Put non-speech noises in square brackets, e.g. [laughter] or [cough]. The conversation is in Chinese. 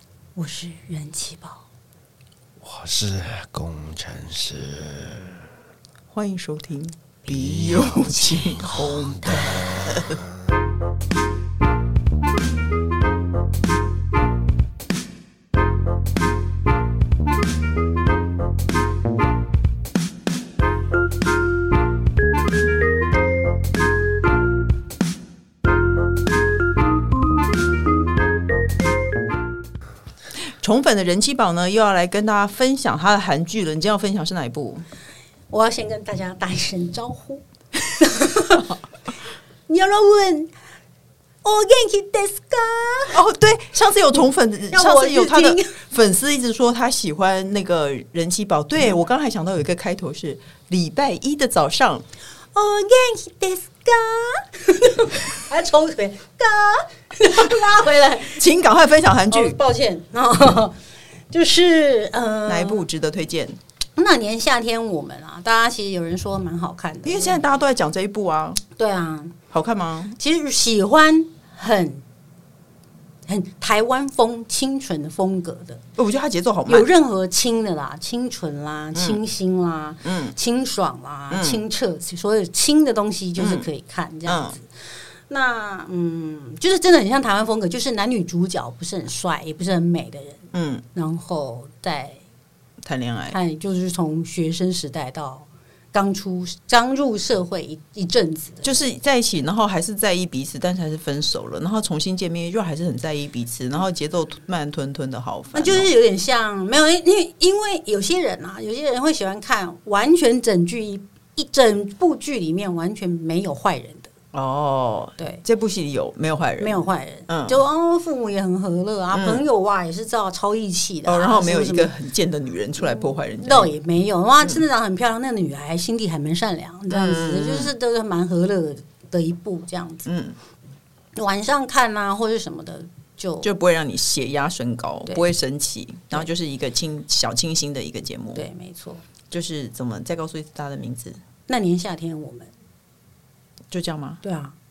我是元气宝。我是工程师，欢迎收听《笔友情红灯》。宠粉的人气宝呢，又要来跟大家分享他的韩剧了。你今天要分享是哪一部？我要先跟大家打一声招呼。 [laughs] 你要让问我 g a n k i d e s k 哦，对，上次有宠粉，嗯让上我次有他的日听 [laughs] 粉丝一直说他喜欢那个人气宝。嗯对我刚才想到有一个开头是礼拜一的早上，我 g a n k i d e [laughs] s k 还抽腿嘎，然后拉回来。请赶快分享韩剧、哦抱歉哦， [laughs] 就是呃，哪一部值得推荐？那年夏天我们啊，大家其实有人说蛮好看的，因为现在大家都在讲这一部啊，对啊，好看吗？其实喜欢很很台湾风、清纯风格的，我觉得它节奏好慢有，任何清的啦、清纯啦、清新啦、嗯清爽啦、嗯清澈，所有清的东西就是可以看这样子。嗯那嗯，就是真的很像台湾风格，就是男女主角不是很帅，也不是很美的人，嗯，然后再谈恋爱，看就是从学生时代到刚出刚入社会一一阵子的就是在一起，然后还是在意彼此，但是还是分手了，然后重新见面又还是很在意彼此，然后节奏慢吞吞的好烦那哦、啊就是有点像没有，因为因为有些人啊，有些人会喜欢看完全整剧一一整部剧里面完全没有坏人的，哦，对，这部戏里有没有坏人？没有坏人，嗯就哦，父母也很和乐啊，嗯朋友哇也是照超义气的啊、哦，然后没有一什么什个么。很贱的女人出来破坏人家。倒也没有哇，真的长得很漂亮，那个女孩心地还蛮善良，这样子、嗯就是都是蛮和乐的一部这样子。嗯，晚上看啊或者什么的，就就不会让你血压升高，对不会生气，然后就是一个清小清新的一个节目。，对，没错。就是怎么再告诉一次大家的名字，那年夏天我们就这样吗？对啊，